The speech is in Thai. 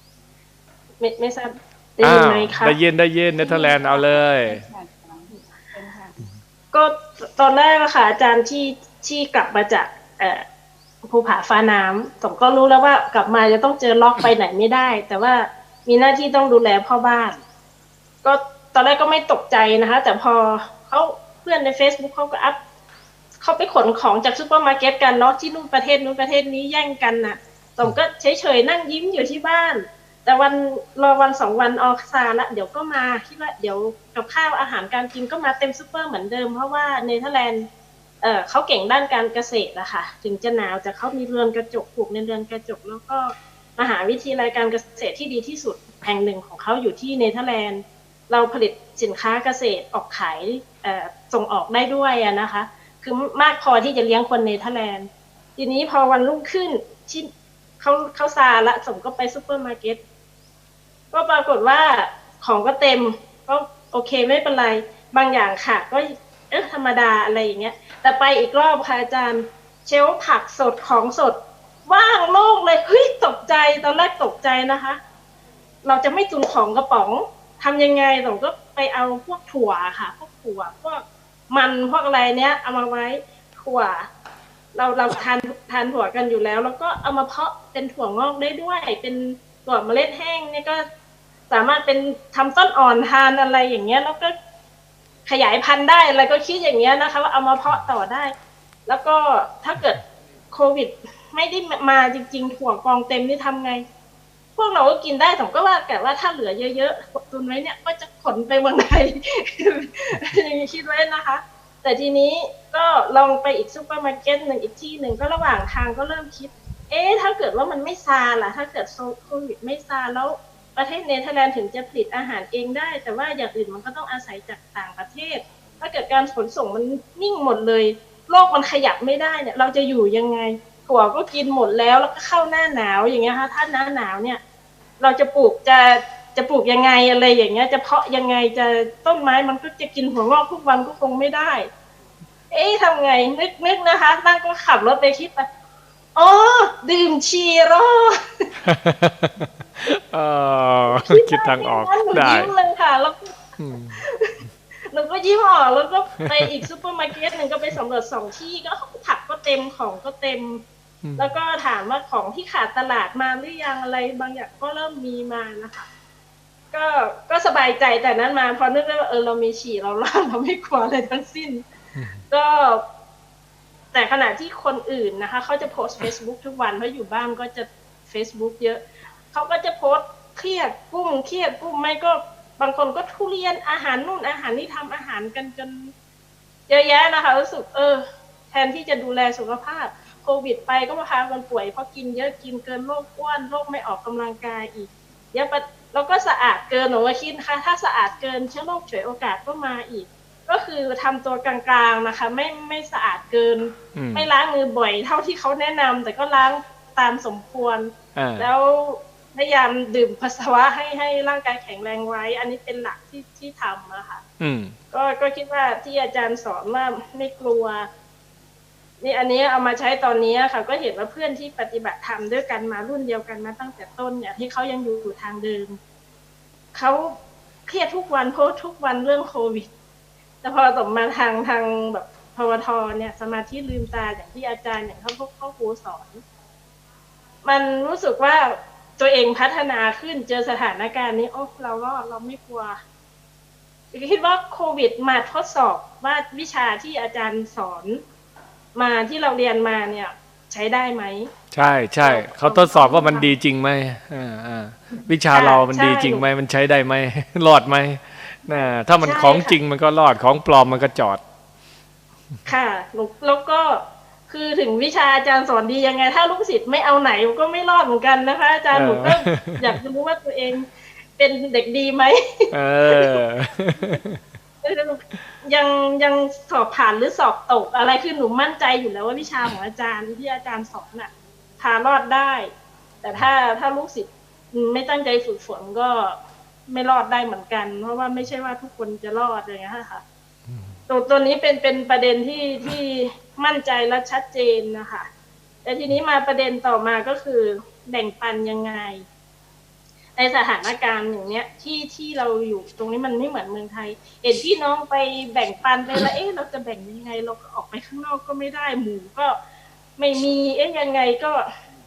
ไม่ไม่ทราบได้ยินไหมคะได้ยินได้ยินเนเธอร์แลนด์เอาเลยเป็นค่ะก็ตอนแรกอะค่ะอาจารย์ที่ที่กลับมาจากเอ่อภูผาฟ้าน้ำผมก็รู้แล้วว่ากลับมาจะต้องเจอล็อกไปไหนไม่ได้ แต่ว่ามีหน้าที่ต้องดูแลพ่อบ้าน ก็ตอนแรกก็ไม่ตกใจนะคะ แต่พอเขาเพื่อนใน Facebook เขาก็อัพ เขาไปขนของจากซูเปอร์มาร์เก็ตกันเนาะที่นู่นประเทศนู้นประเทศนี้แย่งกันน่ะผมก็เฉยๆนั่งยิ้มอยู่ที่บ้าน แต่วันรอวันสองวันออกซาละเดี๋ยวก็มาคิดว่าเดี๋ยวกับข้าวอาหารการกินก็มาเต็มซูเปอร์เหมือนเดิม เพราะว่าเนเธอร์แลนด์เออเขาเก่งด้านการเกษตรอะค่ะ ถึงจะหนาวแต่เขามีเรือนกระจกปลูกในเรือนกระจก แล้วก็มหาวิทยาลัยการเกษตรที่ดีที่สุดแห่งหนึ่งของเขาอยู่ที่เนเธอร์แลนด์ เราผลิตสินค้าเกษตรออกขายส่งออกได้ด้วยอะนะคะ คือมากพอที่จะเลี้ยงคนเนเธอร์แลนด์ ทีนี้พอวันรุ่งขึ้นที่เขาเขาซาละสมก็ไปซูเปอร์มาร์เก็ตก็ปรากฏว่าของก็เต็มก็โอเคไม่เป็นไร บางอย่างค่ะ ก็เออธรรมดาอะไรอย่างเงี้ย แต่ไปอีกรอบค่ะอาจารย์เชลผักสดของสด ว่างโล่งเลยเฮ้ยตกใจตอนแรกตกใจนะคะ เราจะไม่ตุนของกระป๋องทำยังไงผมก็ไปเอาพวกถั่วค่ะ พวกถั่วพวก มันพวกอะไรเนี้ย เอามาไว้ถั่ว เราเราทานทานถั่วกันอยู่แล้ว แล้วก็เอามาเพาะเป็นถั่วงอกได้ด้วย เป็นถั่วเมล็ดแห้งเนี่ยก็สามารถเป็นทำต้นอ่อนทานอะไรอย่างเงี้ย แล้วก็ขยายพันธุ์ได้อะไรก็คิดอย่างเงี้ยนะคะ ว่าเอามาเพาะต่อได้ แล้วก็ถ้าเกิดโควิด ไม่ได้มาจริง ๆ ถั่วกองเต็มนี่ทำไง พวกเราก็กินได้ผมก็ว่าแต่ว่าถ้าเหลือเยอะๆตุนไว้เนี่ยก็จะขนไปเมืองไทยอย่างนี้คิดไว้นะคะ แต่ทีนี้ก็ลองไปอีกซูเปอร์มาร์เก็ตหนึ่งอีกที่หนึ่งก็ระหว่างทางก็เริ่มคิด เอ๊ะถ้าเกิดว่ามันไม่ซาล่ะ ถ้าเกิดโควิดไม่ซาแล้วประเทศเนเธอร์แลนด์ถึงจะผลิตอาหารเองได้ แต่ว่าอย่างอื่นมันก็ต้องอาศัยจากต่างประเทศ ถ้าเกิดการขนส่งมันนิ่งหมดเลย โลกมันขยับไม่ได้เนี่ย เราจะอยู่ยังไง ถั่วก็กินหมดแล้วแล้วก็เข้าหน้าหนาวอย่างเงี้ยค่ะถ้าหน้าหนาวเนี่ย เราจะปลูกจะจะปลูกยังไงอะไรอย่างเงี้ย จะเพาะยังไงจะต้นไม้มันก็จะกินหัวงอกทุกวันก็คงไม่ได้ เอ๊ะทำไงนึกนึกนะคะนั่งก็ขับรถไปคิดไปอ๋อดื่มชีโร่เออคิดทางออกหนูได้ยิ้มเลยค่ะแล้วก็อืม หนูก็ยิ้มออกแล้วก็ไปอีกซูเปอร์มาร์เก็ตหนึ่งก็ไปสำรวจสองที่ก็ผักก็เต็มของก็เต็มอืมแล้วก็ถามว่าของที่ขาดตลาดมาหรือยังอะไรบางอย่างก็เริ่มมีมานะคะก็ก็สบายใจแต่นั้นมาพอนึกได้ว่าเออเรามีฉี่เราล่าเราไม่กลัวอะไรทั้งสิ้น ก็ แต่ขณะที่คนอื่นนะคะเขาจะโพสต์ Facebook ทุกวันเพราะอยู่บ้านก็จะ Facebook เยอะ เขาก็จะโพสต์เครียดกุ้มเครียดกุ้มไม่ก็ บางคนก็ทุเรียนอาหารนู่นอาหารนี่ทำอาหารกันจนเยอะแยะนะคะรู้สึกเออ แทนที่จะดูแลสุขภาพโควิดไปก็มาพากันป่วยเพราะกินเยอะกินเกินโรคอ้วนโรคไม่ออกกำลังกายอีกเยอะปะแล้วก็สะอาดเกินหนูว่าคิดนะคะถ้าสะอาดเกินเชื้อโรคฉวยโอกาสก็มาอีก ก็คือทำตัวกลางๆนะคะ ไม่ไม่สะอาดเกินอืมไม่ล้างมือบ่อยเท่าที่เขาแนะนำแต่ก็ล้างตามสมควรอ่าแล้ว พยายามดื่มปัสสาวะให้ให้ร่างกายแข็งแรงไว้ อันนี้เป็นหลักที่ที่ทำอะค่ะอืมก็ก็คิดว่าที่อาจารย์สอนว่าไม่กลัว นี่อันนี้เอามาใช้ตอนนี้ค่ะ ก็เห็นว่าเพื่อนที่ปฏิบัติธรรมด้วยกันมารุ่นเดียวกันมาตั้งแต่ต้นเนี่ยที่เขายังอยู่ทางเดิมเขาเครียดทุกวันโพสต์ทุกวันเรื่องโควิด แต่พอตกมาทางทางแบบพวทเนี่ย สมาธิลืมตาอย่างที่อาจารย์อย่างเขาพวกพ่อครูสอน มันรู้สึกว่า ตัวเองพัฒนาขึ้นเจอสถานการณ์นี้โอ้เรารอดเราไม่กลัวคิดว่าโควิดมาทดสอบว่าวิชาที่อาจารย์สอนมาที่เราเรียนมาเนี่ย ใช้ได้ไหม ใช่ใช่เขาทดสอบว่ามันดีจริงไหมอ่าอ่าวิชาเรามันใช่ดีจริงไหมมันใช้ได้ไหมรอดไหมนะถ้ามันใช่ของค่ะจริงมันก็รอดของปลอมมันก็จอด ค่ะแล้วแล้วก็ คือถึงวิชาอาจารย์สอนดียังไง ถ้าลูกศิษย์ไม่เอาไหนก็ไม่รอดเหมือนกันนะคะ อาจารย์เออผมก็อยากจะรู้ว่าตัวเองเป็นเด็กดีไหมเออยังยังสอบผ่านหรือสอบตกอะไรคือหนูมั่นใจอยู่แล้วว่าวิชาของอาจารย์ที่อาจารย์สอนน่ะพารอดได้ แต่ถ้าถ้าลูกศิษย์ไม่ตั้งใจฝึกฝนก็ไม่รอดได้เหมือนกัน เพราะว่าไม่ใช่ว่าทุกคนจะรอดอะไรอย่างเงี้ยค่ะ ตัวตัวนี้เป็นเป็นประเด็นที่ที่มั่นใจและชัดเจนนะคะแต่ทีนี้มาประเด็นต่อมาก็คือแบ่งปันยังไง ในสถานการณ์อย่างเนี้ยที่ที่เราอยู่ตรงนี้มันไม่เหมือนเมืองไทย เห็นพี่น้องไปแบ่งปันไปแล้วเอ๊ะเราจะแบ่งยังไง เราก็ออกไปข้างนอกก็ไม่ได้หมูก็ไม่มีเอ๊ะยังไงก็